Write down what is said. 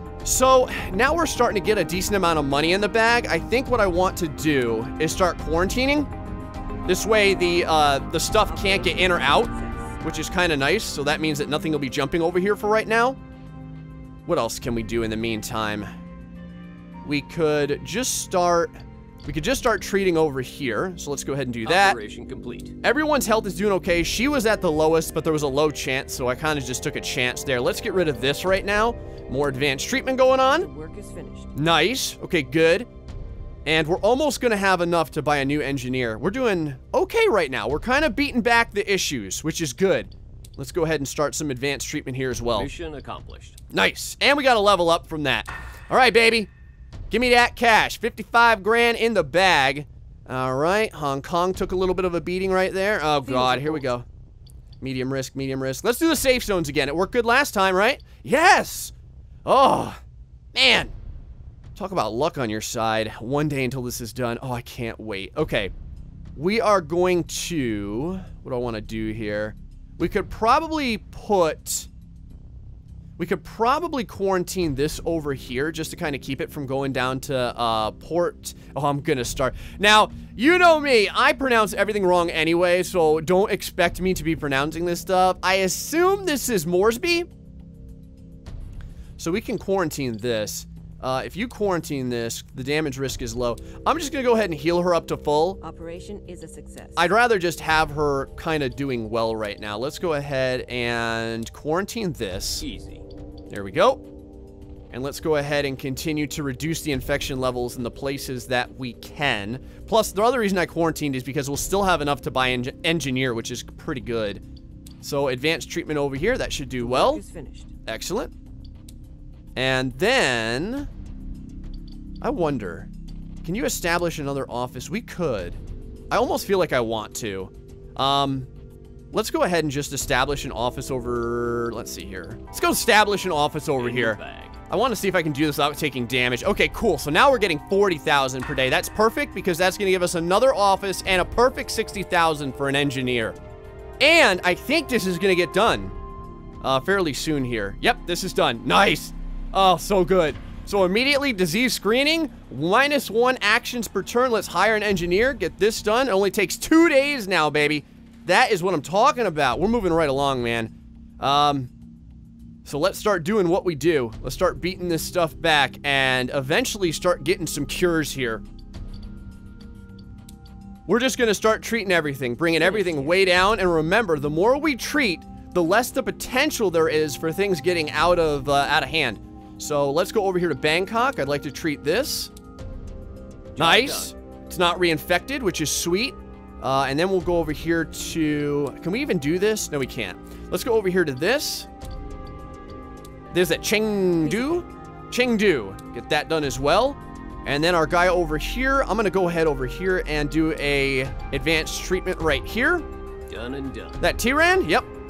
So now we're starting to get a decent amount of money in the bag. I think what I want to do is start quarantining. This way the uh, the stuff can't get in or out, which is kind of nice. So that means that nothing will be jumping over here for right now. What else can we do in the meantime? We could just start... We could just start treating over here. So let's go ahead and do that. Operation complete. Everyone's health is doing okay. She was at the lowest, but there was a low chance, so I kind of just took a chance there. Let's get rid of this right now. More advanced treatment going on. Work is finished. Nice. Okay, good. And we're almost going to have enough to buy a new engineer. We're doing okay right now. We're kind of beating back the issues, which is good. Let's go ahead and start some advanced treatment here as well. Mission accomplished. Nice. And we got a level up from that. All right, baby. Give me that cash. 55 grand in the bag. All right. Hong Kong took a little bit of a beating right there. Oh, God. Here we go. Medium risk, medium risk. Let's do the safe zones again. It worked good last time, right? Yes! Oh, man. Talk about luck on your side. One day until this is done. Oh, I can't wait. Okay. We are going to... What do I want to do here? We could probably put... We could probably quarantine this over here just to kind of keep it from going down to uh, port. Oh, I'm going to start. Now, you know me. I pronounce everything wrong anyway, so don't expect me to be pronouncing this stuff. I assume this is Moresby. So we can quarantine this. Uh, if you quarantine this, the damage risk is low. I'm just going to go ahead and heal her up to full. Operation is a success. I'd rather just have her kind of doing well right now. Let's go ahead and quarantine this. Easy. There we go. And let's go ahead and continue to reduce the infection levels in the places that we can. Plus, the other reason I quarantined is because we'll still have enough to buy en engineer, which is pretty good. So advanced treatment over here, that should do well. Excellent. And then, I wonder, can you establish another office? We could. I almost feel like I want to. Um, let's go ahead and just establish an office over, let's see here. Let's go establish an office over here. I want to see if I can do this without taking damage. Okay, cool. So now we're getting 40,000 per day. That's perfect because that's going to give us another office and a perfect 60,000 for an engineer. And I think this is going to get done uh, fairly soon here. Yep, this is done. Nice. Oh, so good. So immediately, disease screening, minus one actions per turn. Let's hire an engineer, get this done. It only takes two days now, baby. That is what I'm talking about. We're moving right along, man. Um, So let's start doing what we do. Let's start beating this stuff back and eventually start getting some cures here. We're just going to start treating everything, bringing everything way down. And remember, the more we treat, the less the potential there is for things getting out of, uh, out of hand. So let's go over here to Bangkok. I'd like to treat this. Nice. It's not reinfected, which is sweet. Uh, and then we'll go over here to... Can we even do this? No, we can't. Let's go over here to this. There's that Chengdu. Chengdu. Get that done as well. And then our guy over here, I'm going to go ahead over here and do a advanced treatment right here. Done and done. That Tiran? Yep.